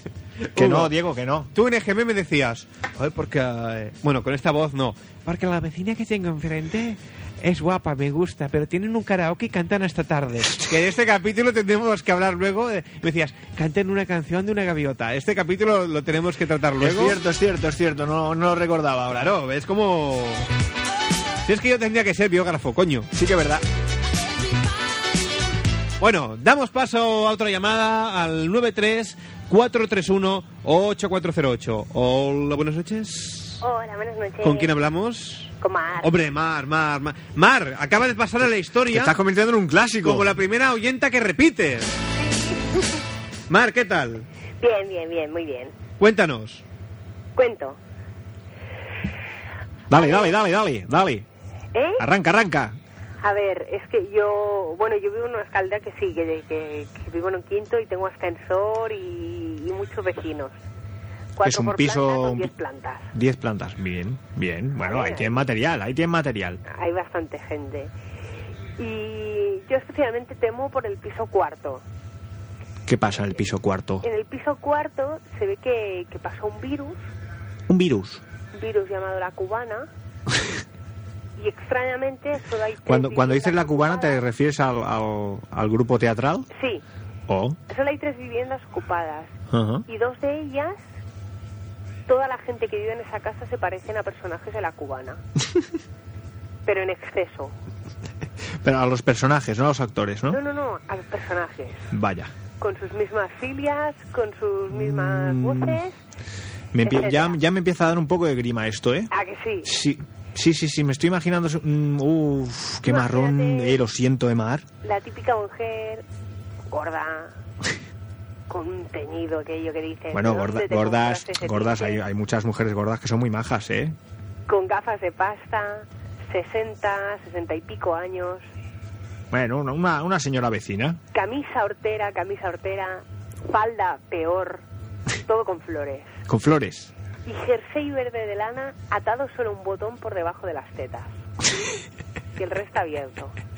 que Hugo. no, Diego, que no. Tú en EGB me decías, "Joder, porque... eh, Bueno, con esta voz no. Porque la vecina que tengo enfrente es guapa, me gusta, pero tienen un karaoke y cantan hasta tarde. Que en este capítulo tendremos que hablar luego. de- Me decías, canten una canción de una gaviota. Este capítulo lo tenemos que tratar luego. Es cierto, es cierto, es cierto. No, no lo recordaba ahora. ¿no? Claro, es como... Si es que yo tendría que ser biógrafo, coño. Sí que es verdad. Bueno, damos paso a otra llamada al 93-431-8408. Hola, buenas noches. Hola, buenas noches. ¿Con quién hablamos? Con Eh, Mar. Hombre, Mar, Mar, Mar. Mar, acaba de pasar a la Te historia estás convirtiendo en un clásico. como la primera oyenta que repite. Mar, ¿qué tal? Bien, bien, bien, muy bien. Cuéntanos. Cuento. Dale, dale, dale, dale, dale. ¿Eh? Ah. Arranca, arranca. A ver, es que yo, bueno, yo vivo en una escalda que sí, que, que- que vivo en un quinto y tengo ascensor y, y muchos vecinos. Cuatro Es un por piso- planta con diez plantas. 10 plantas. Bien, bien. Bueno, ahí tienen material, ahí tienen material. Hay bastante gente. Y yo especialmente temo por el piso cuarto. ¿Qué pasa en el piso cuarto? En el piso cuarto se ve que, que pasó un virus, Un virus. un virus llamado la cubana. y extrañamente solo hay tres Cuando, cuando dices la viviendas cubana, ¿te ocupadas. refieres al, al, al grupo teatral? Sí, Oh. solo hay tres viviendas ocupadas. ajá. y dos de ellas, toda la gente que vive en esa casa se parecen a personajes de la cubana. Pero en exceso. Pero a los personajes, no a los actores, ¿no? No, no, no, a los personajes. Vaya. Con sus mismas filias, con sus mismas Mm. voces. Me empie- ya, ya me empieza a dar un poco de grima esto, ¿eh? Ah, que sí. Sí, sí, sí, sí. Me estoy imaginando... su- mm, Uf, qué marrón. Imagínate. Eh, lo siento, de mar. La típica mujer gorda, con un teñido aquello que dicen. Bueno, "¿Dónde gorda- te gordas, compraste ese gordas, hay, ticket?". hay muchas mujeres gordas que son muy majas, ¿eh? Con gafas de pasta, 60, 60 y pico años. Bueno, una- una, una señora vecina. Camisa hortera, camisa hortera, falda peor, todo con flores. Con flores. Y jersey verde de lana atado solo un botón por debajo de las tetas. Y el resto abierto.